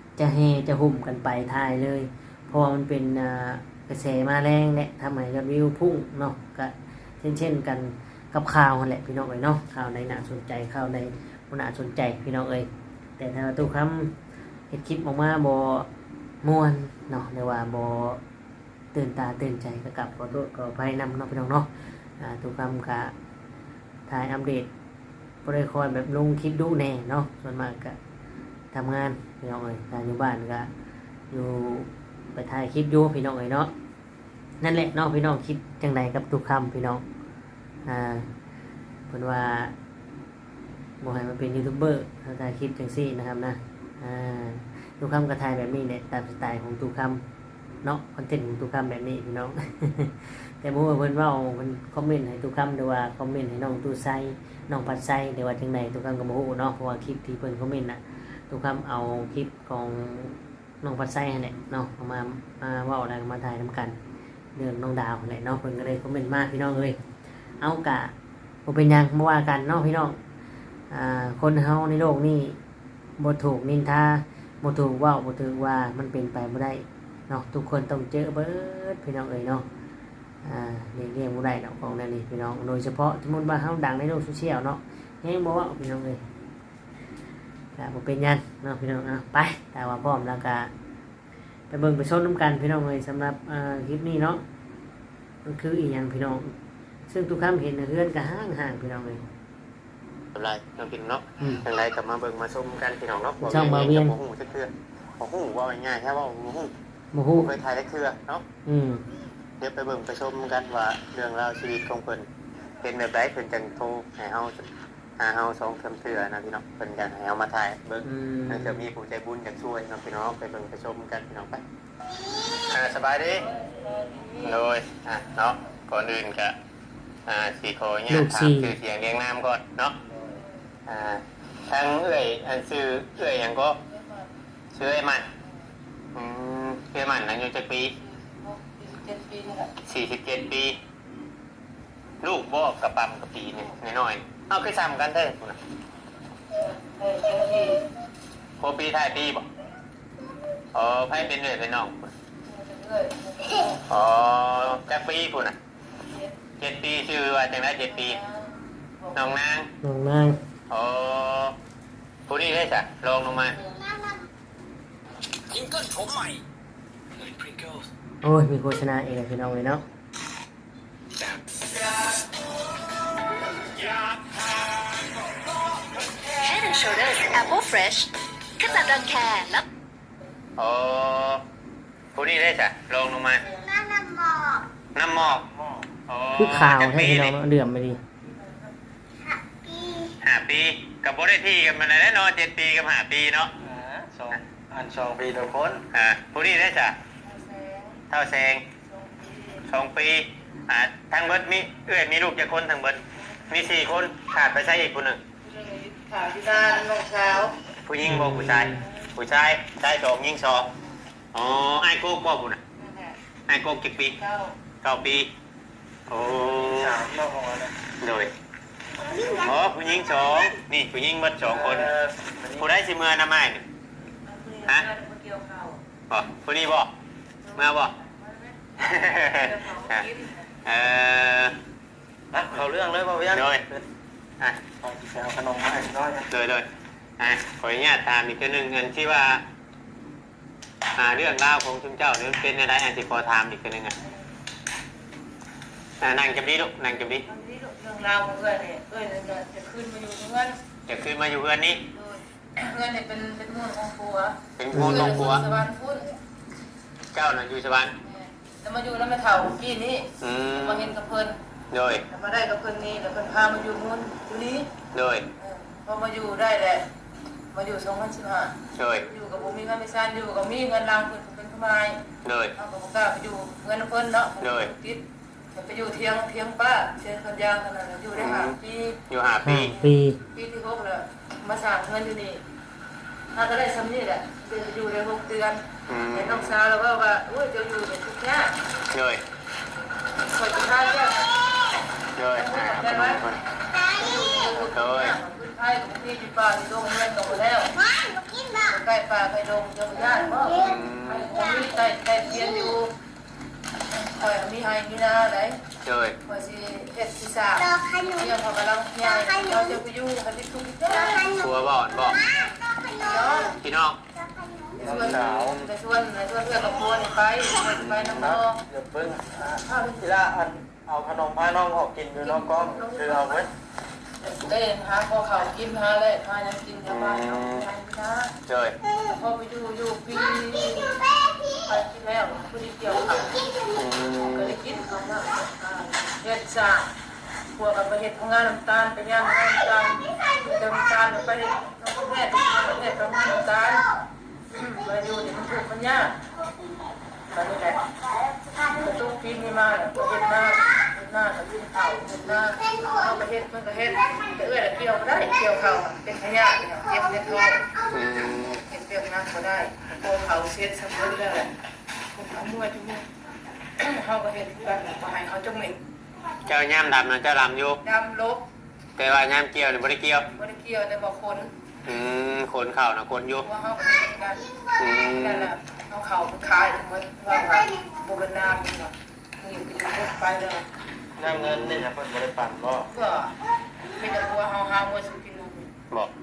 จะเฮจะหุ่มกันไปถ่ายเลย เพราะว่ามันเป็นกระแสมาแรงเนี่ยทำให้ยอดวิวพุ่งเนาะก็เช่นเช่นๆกันกับข่าวแหละพี่น้องเอ้ยเนาะข่าวในน่าสนใจข่าวในบ่น่าสนใจพี่น้องเอ้ยแต่ถ้าตู้คำเฮ็ดคลิปออกมาบ่ม่วนเนาะหรือว่าบ่ตื่นตาตื่นใจก็กลับขอโทษขออภัยนำเนาะพี่น้องเนาะตู้คำก็ถ่ายอัปเดต บ่ได้คอยแบบลงคลิปดูแน่เนาะส่วนมากก็ทำงานพี่น้องเอ้ยถ้าอยู่บ้านก็อยู่ไปถ่ายคลิปอยู่พี่น้องเอ้ยเนาะนั่นแหละเนาะพี่น้องคิดจังใดกับทุกคำพี่น้องอ่าเพิ่นว่าบ่ให้มันเป็นยูทูบเบอร์ถ่ายคลิปจังซี่นะครับนะอ่าทุกคำก็ถ่ายแบบนี้แหละตามสไตล์ของทุกคำเนาะคอนเทนต์ของทุกคำแบบนี้พี่น้อง แต่บ่ว่าเพิ่นเว้าเพิ่นคอมเมนต์ให้ทุกคำหรือว่าคอมเมนต์ให้น้องตู้ไซน้องปัดไซหรือว่าจังใดทุกคำก็บ่ฮู้เนาะเพราะว่าคลิปที่เพิ่นคอมเมนต์น่ะทุกคำเอาคลิปของน้องพัดไส้นั่นแหละเนาะเอามามาเว่าอะไรมาถ่ายน้ำกันเรื่องน้องดาวนั่นแหละเนาะเพิ่นก็เลยคอมเมนต์มากพี่น้องเอ้ยเอากะบ่เป็นหยังบ่ว่ากันเนาะพี่น้องอ่าคนเฮาในโลกนี้บ่ถูกนินทาบ่ถูกเว้าบ่ถูกว่ามันเป็นไปบ่ได้เนาะทุกคนต้องเจอเบิดพี่น้องเอ้ยเนาะ เรียกเรียกบ่ได้ดอกของนั่นนี่พี่น้องโดยเฉพาะสมมุติว่าเฮาดังในโลกโซเชียลเนาะแฮงบ่เว้าพี่น้องเอ้ยก็บ่เป็นหยังเนาะพี่น้องเอาไปแต่ว่าพร้อมแล้วก็ไปเบิ่งไปชมน้ำกันพี่น้องเลยสำหรับอ่าคลิปนี้เนาะมันคืออีหยังพี่น้อง ซึ่งทุกคำเห็นน่ะเฮือนก็ห่างห่างๆพี่น้องเลยเป็นไรน้องพินเนาะอืมเป็นไรกลับมาเบิ่งมาชมกันพี่น้องเนาะช่องบ่าวเวียงบ่ฮู้จักเทื่อบ่ฮู้ว่าง่ายๆแค่ว่าบ่ฮู้บ่ฮู้เคยถ่ายได้เทื่อเนาะอืม เดี๋ยวไปเบิ่งไปชมกันว่าเรื่องราวชีวิตของเพิ่นเป็นแบบไรเพิ่นจังโทรให้เฮาหาเฮาสองเทื่อเทื่อนะพี่น้องเพิ่นอยากให้เฮามาถ่ายเบิ่งอืมนั่นจะมีผู้ใจบุญอยากช่วยเนาะพี่น้องไปเบิ่งไปชมกันพี่น้องไปอ่าสบายดีโดยอะเนาะก่อนอื่นก็อ่าสีโคเนี่ยลูกถามสี่ชื่อเสียงเรียงนามก่อนเนาะอ่าทั้งเอื้อยอันชื่อเอื้อยหยังก็ชื่อไอ้มันอืมชื่อไอ้มันอายุจักปี เจ็ดปีนี่แหละสี่สิบเจ็ดปี ลูกบ่กระปั๊มกระปีนี่น้อยๆเอาคือซ้ำกันเด้อพุ่นน่ะเออเจ็ดปีโคปีท้ายปีบ่อ๋อไผเป็นเอื้อยเป็นน้องพุ่นเรื่อยอ๋อจักปีพุ่นน่ะเจ็ดปีชื่อว่าจังไดเจ็ดปีน้องนางน้องนางอ๋อผู้นี้ได้จ้ะลงลงมาซิงเกิลโฉมใหม่เลยพริงเกิล โอ้ย มีโฆษณาเองเลยพี่น้องเลยเนาะ Head and Shoulders Apple Fresh ขจัดรังแคและอ๋อผู้นี้ได้จ้ะลงลงมา น้ำหมอกน้ำหมอกอ๋อคือข่าวจักให้ปีพี่น้องนี่เนาะเดือมไปดิปีห้าปีกับโบได้ที่กันมาแล้วเนาะเจ็ดปีกับห้าปีเนาะสองอันสองปีต่อคน อ่าผู้นี้ได้จ้ะเท่าแซงสองปีอ่าทางเบิดมีเอื้อยมีลูกจะคนทางเบิดมีสี่คนขาดไปใช้อีกคนหนึ่งข่าวที่บ้านน้องเช้าผู้หญิงบอกผู้ชาย ผู้ชายชายสองยิงสองอ๋อไอ้โกกบอกผู้น่ะนั่นแหละไอ้โกกกี่ปีเก้าเก้าปีโอ้สามนอกของมันโดยอ๋อผู้หญิงสองนี่ผู้หญิงเบิดสองคน ผู้ได้สิเมื่อน้ำไม้นี่ฮะเกี่ยวข่าวบ่ผู้นี้บ่เมื่อบ่ เออนะเขาเรื่องเลยป่าวยังโดยอะเอาแซวขนมมาให้น้อยนะโดยโดยอะขออนุญาตถามอีกทีหนึ่งเงินที่ว่าอ่าเรื่องราวของชุมเจ้านี่มันเป็นอะไรอันที่ขอถามอีกทีหนึ่งอะอ่านั่งจำดีลูกนั่งจำดีมันนี่เรื่องราวของเพื่อนเนี่ยเอ้ยจะขึ้นมาอยู่เพื่อนจะขึ้นมาอยู่เพื่อนนี้เพื่อนเนี่ยเป็นเป็นเมืองของครัวเป็นโมนลงครัวสวรรค์พุ่นเจ้าน่ะอยู่สวรรค์ แล้วมาอยู่แล้วมาเถ่ากี้นี้อืมมาเห็นกับเพิ่นโดยแล้วมาได้กับเพิ่นนี่แล้วเพิ่นพามาอยู่มุ่นอยู่นี้โดยเออพอมาอยู่ได้แหละมาอยู่สองพันสิบห้าโดยอยู่กับผมมีเงินไม่สั้นอยู่กับมีเงินรางเพิ่นเป็นทำไมโดยเอากับผมกล้าไปอยู่เงินเพิ่นเนาะเลยติดไปอยู่เทียงเทียงป้าเชียงคันยางขนาดนั้นอยู่ได้ห้าปีอยู่หาห้าปีปีปีที่หกแล้วมาสั่งเงินอยู่นี่ ถ้าก็ได้ซ้ำนี่แหละเดือนอยู่ได้หกเดือนอืม เห็นน้องสาวแล้วก็ว่าโอ้ยจะอยู่เป็นทุกข์ยากเลยคอยจะได้เรื่องเลยอ่าขนมคนโอ้ยพื้นไทยของพี่ที่ป่าที่โรงเรียนตกแล้วใกล้ป่าใกล้ดงจะไม่ยากเพราะผมมีใต้ใต้เทียนอยู่คอยมีไฮมีนาไหน เลยคอยสิเฮ็ดสิสาเรื่องพอกำลังใหญ่เราจะไปอยู่กันที่ทุกข์ยากชัวบอกบอกเนาะพี่น้องในส่วนในส่วนในส่วนเพื่อนกับครัวนี่ไปไปน้ำน้องเดี๋ยวเพิ่งทีละอันเอาขนมพาน้องออกกินอยู่น้องกล้องคือเอาไว้ได้หาพอเขากินหาเลยหายังกินยังบ้านยังนะเลยพอไปดูอยู่ปี ไปที่แล้วผู้ที่เกี่ยวขับอืมก็ได้กินเขาละเฮ็ดซ่าพวกกับไปเฮ็ดงานน้ำตาลไปย่างงานน้ำตาลเติมน้ำตาลไปน้ำแพทย์ประเทศประมาณน้ำตาลมาอยู่นี่มันถูกมันยากตอนนี้แหละตุ้งปีนี้มาเนี่ยเฮ็ดหน้าเฮ็ดหน้ากับกินข้าเฮ็ดหน้าเอาไปเฮ็ดมันก็เฮ็ดแต่เอื้อเกี่ยวได้เกี่ยวข้าวเป็นขยะเนี่ยเก็บเงินทองเก็บเรื่องนั้นก็ได้ โกเขาเซ็ตสมบูรณ์แล้วแหละผมเอามวยทุกมือเขาก็เห็นกันก็ให้เขาจงเหม็นเจ้าย่ามดำนะเจ้าดำอยู่ดำลบแต่ว่าย่ามเกี่ยวเนี่ยไม่ได้เกี่ยวบริเกียวแต่บอกคนอืมขนเข่านะขนอยู่ว่าเขาก็เห็นกันอืมนั่นแหละเอาเขาไปขายทั้งหมดว่าว่าโบราณนามนี่เนาะนี่คือไปเลยน้ำเงินนี่นะเพิ่นบ่ได้ปั่นบ่เพื่อไม่แต่กลัวเขาหามวยสุกินนะบอก